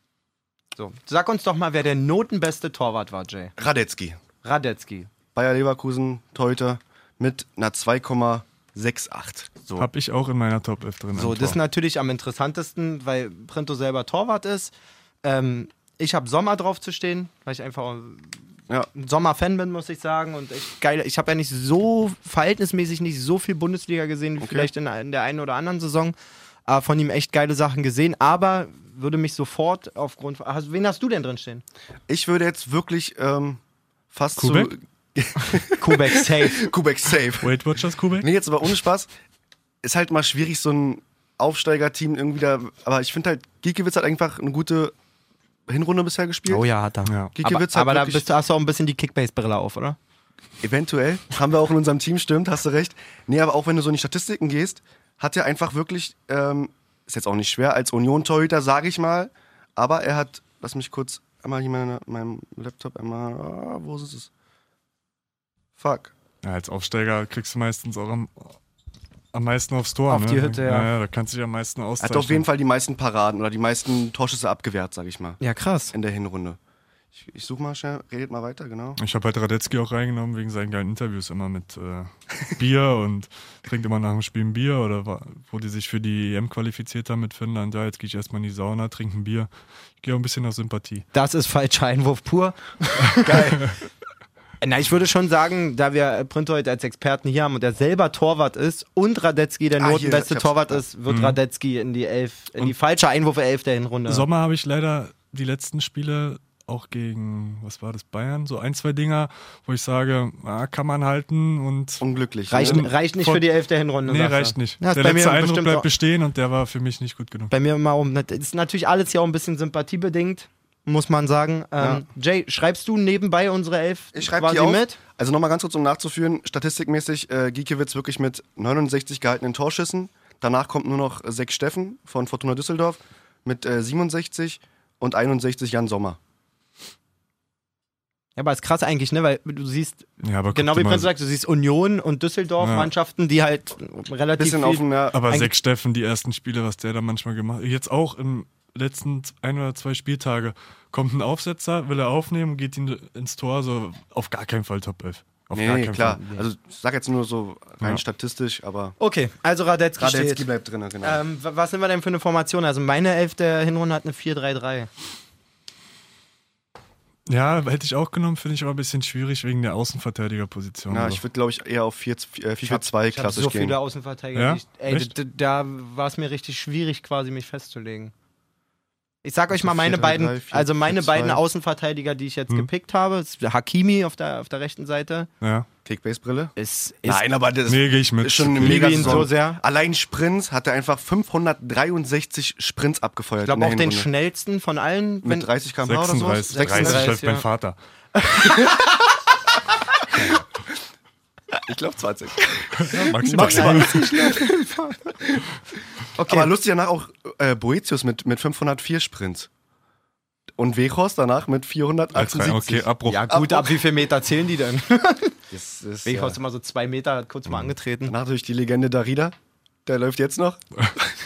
So, sag uns doch mal, wer der notenbeste Torwart war, Jay. Radetzky. Radetzky. Bayer Leverkusen, Torhüter mit einer 2,68. So. Hab ich auch in meiner Top 11 drin. So, am das ist Tor. natürlich am interessantesten, weil Printo selber Torwart ist. Ähm, ich habe Sommer drauf zu stehen, weil ich einfach Ja. ein Sommer-Fan bin, muss ich sagen. Und echt geil. Ich habe ja nicht so verhältnismäßig nicht so viel Bundesliga gesehen, wie vielleicht in, in der einen oder anderen Saison. Aber von ihm echt geile Sachen gesehen. Aber würde mich sofort aufgrund. Hast, wen hast du denn drin stehen? Ich würde jetzt wirklich ähm, fast Kubek? Kubek safe. zu. Kubek safe. Weight Watchers Kubek? Nee, jetzt aber ohne Spaß. Ist halt mal schwierig, so ein Aufsteigerteam irgendwie da. Aber ich finde halt, Giekewitz hat einfach eine gute Hinrunde bisher gespielt. Oh ja, hat er. Ja. Aber, Giekewitz aber hat da wirklich- bist du, hast du auch ein bisschen die Kickbase-Brille auf, oder? Eventuell. Haben wir auch in unserem Team, stimmt, hast du recht. Nee, aber auch wenn du so in die Statistiken gehst, hat er einfach wirklich, ähm, ist jetzt auch nicht schwer, als Union-Torhüter, sage ich mal, aber er hat, lass mich kurz einmal hier meine, meinem Laptop einmal, ah, wo ist es? Fuck. Ja, als Aufsteiger kriegst du meistens auch am, am meisten aufs Tor. Auf ne? die Hütte, ja. ja. Da kannst du dich am meisten Er auszeichnen. hat auf jeden Fall die meisten Paraden oder die meisten Torschüsse abgewehrt, sage ich mal, Ja, krass. in der Hinrunde. Ich, ich suche mal schnell, redet mal weiter, genau. Ich habe halt Radetzky auch reingenommen wegen seinen geilen Interviews immer mit äh, Bier und trinkt immer nach dem Spiel ein Bier oder wa- wo die sich für die EM qualifiziert haben mit Finnland. Ja, jetzt gehe ich erstmal in die Sauna, trinke ein Bier. Ich gehe auch ein bisschen nach Sympathie. Das ist falscher Einwurf pur. Geil. Na, ich würde schon sagen, da wir Print heute als Experten hier haben und er selber Torwart ist und Radetzky der Ah, hier, notenbeste ich hab's- Torwart ist, Mhm. wird Radetzky in die Elf, in die falsche Einwurfe Elf der Hinrunde. Sommer habe ich leider die letzten Spiele auch gegen, was war das, Bayern, so ein, zwei Dinger, wo ich sage, ah, kann man halten und Unglücklich. reicht, ne? reicht nicht Von- für die Elf der Hinrunde. nee, sagt er. reicht nicht. Ja, ist der bei mir letzte Eindruck bestimmt bleibt auch- bestehen und der war für mich nicht gut genug. bei mir immer um. Das ist natürlich alles hier auch ein bisschen sympathiebedingt, muss man sagen. Ähm, Jay, schreibst du nebenbei unsere Elf Ich schreibe quasi die auf. mit? Also nochmal ganz kurz, um nachzuführen, statistikmäßig äh, Giekewitz wirklich mit 69 gehaltenen Torschüssen. Danach kommt nur noch Sechs Steffen von Fortuna Düsseldorf mit äh, 67 und 61 Jan Sommer. Ja, aber ist krass eigentlich, ne? Weil du siehst, Ja, Oh aber guck genau dir wie mal, Prinz sagt, du siehst Union und Düsseldorf Ja. Mannschaften, die halt relativ Bisschen viel auf dem, ja, Aber Eigentlich- sechs Steffen, die ersten Spiele, was der da manchmal gemacht hat. Jetzt auch im letzten ein oder zwei Spieltage kommt ein Aufsetzer, will er aufnehmen, geht ihn ins Tor, so auf gar keinen Fall Top 11. Auf nee, gar nee, keinen klar. Fall. Also ich sag jetzt nur so rein Ja. statistisch, aber Okay, also Radetzky, Radetzky steht. bleibt drin, genau. Ähm, wa- was sind wir denn für eine Formation? Also meine Elf der Hinrunde hat eine 4-3-3. Ja, hätte ich auch genommen, finde ich aber ein bisschen schwierig wegen der Außenverteidigerposition. Na, also. ich würde, glaube ich, eher auf äh, 4-4-2 Ich habe klassisch so gehen. viele Außenverteidiger. Ja? die Ich, ey, Echt? d- d- da war es mir richtig schwierig, quasi mich festzulegen. Ich sag euch Also mal meine 4-3-3, beiden, also meine 4-4-2. beiden Außenverteidiger, die ich jetzt Mhm. Hm. gepickt habe, ist Hakimi auf der, auf der rechten Seite. ja. Kickbase-Brille? Ist, ist Nein, aber das Nee, gehe ich mit. ist schon eine liebe mega ihn so sehr. Allein Sprints hat er einfach 563 Sprints abgefeuert. ich glaube auch in der den Hinrunde. schnellsten von allen. Wenn, Mit 30 km/h oder so? 36, 30 läuft ja. mein Vater. Ich glaube 20. Maximal. Maximal. okay. Aber lustig danach auch äh, Boetius mit, mit 504 Sprints. Und Wechos danach mit Als rein, 478. okay, Abbruch. ja gut, ab wie viel Meter zählen die denn? Das ist, Ich oh. ja. Mhm. ja. immer so zwei Meter, hat kurz mal angetreten. Danach natürlich die Legende Darida. Der läuft jetzt noch.